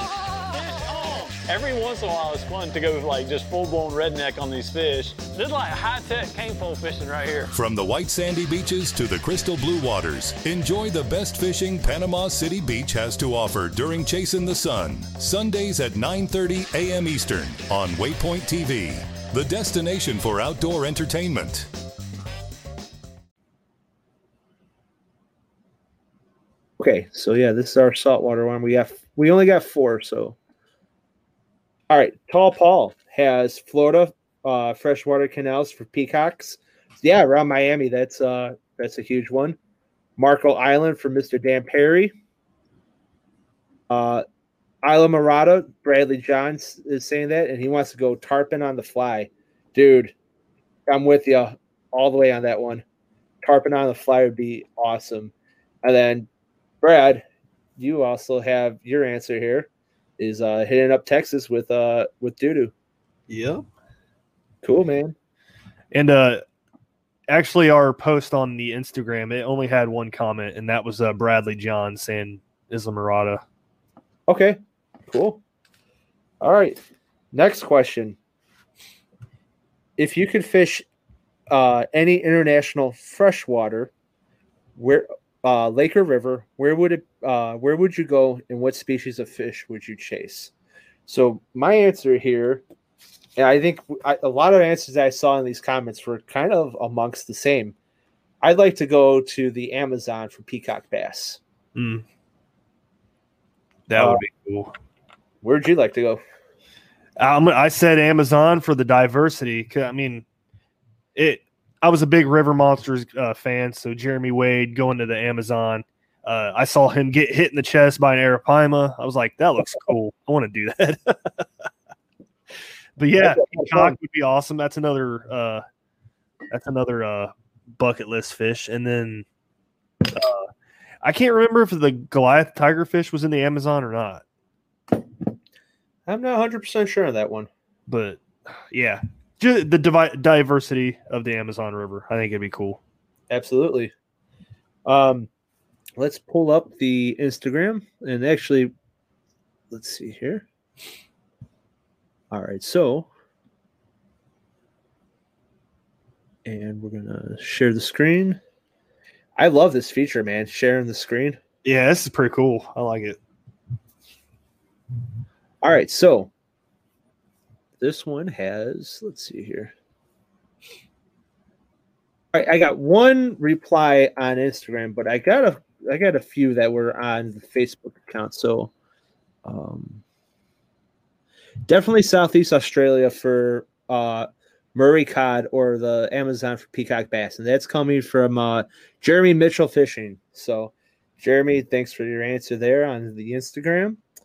Once in a while, it's fun to go like just full blown redneck on these fish. This is like high tech cane pole fishing right here. From the white sandy beaches to the crystal blue waters, enjoy the best fishing Panama City Beach has to offer during Chasing the Sun. Sundays at 9:30 a.m. Eastern on Waypoint TV, the destination for outdoor entertainment. Okay, so yeah, this is our saltwater one. We have we only got four, so all right. Tall Paul has Florida uh, freshwater canals for peacocks. Yeah, around Miami, that's uh that's a huge one. Marco Island for Mr. Dan Perry. Uh, Islamorada, Bradley Johns is saying that, and he wants to go tarpon on the fly. Dude, I'm with you all the way on that one. Tarpon on the fly would be awesome. And then Brad, you also have your answer here is uh hitting up Texas with uh with Dudu. Yep. Cool, man. And uh actually our post on the Instagram, it only had one comment, and that was uh Bradley John saying Islamorada. Okay, cool. All right. Next question. If you could fish uh any international freshwater, where uh lake or river, where would it uh where would you go and what species of fish would you chase? So my answer here and I think I, a lot of answers I saw in these comments were kind of amongst the same. I'd like to go to the Amazon for peacock bass. Mm. That Uh, would be cool. Where'd you like to go? Um, I said Amazon for the diversity. I mean, it. I was a big River Monsters uh, fan, so Jeremy Wade going to the Amazon. Uh, I saw him get hit in the chest by an arapaima. I was like, that looks cool. I want to do that. but yeah, That's a lot of peacock would be awesome. That's another. Uh, that's another uh, bucket list fish. And then uh, I can't remember if the Goliath tigerfish was in the Amazon or not. I'm not 100% sure on that one. but yeah, ju- the divi- diversity of the Amazon River, I think it'd be cool. Absolutely. Um, let's pull up the Instagram and actually, let's see here. All right, so, and we're gonna share the screen. I love this feature, man. Sharing the screen. Yeah, this is pretty cool. I like it. All right, so this one has, let's see here. All right, I got one reply on Instagram, but I got a I got a few that were on the Facebook account. So um definitely Southeast Australia for uh Murray cod or the Amazon for peacock bass. And that's coming from uh Jeremy Mitchell Fishing. So Jeremy, thanks for your answer there on the Instagram.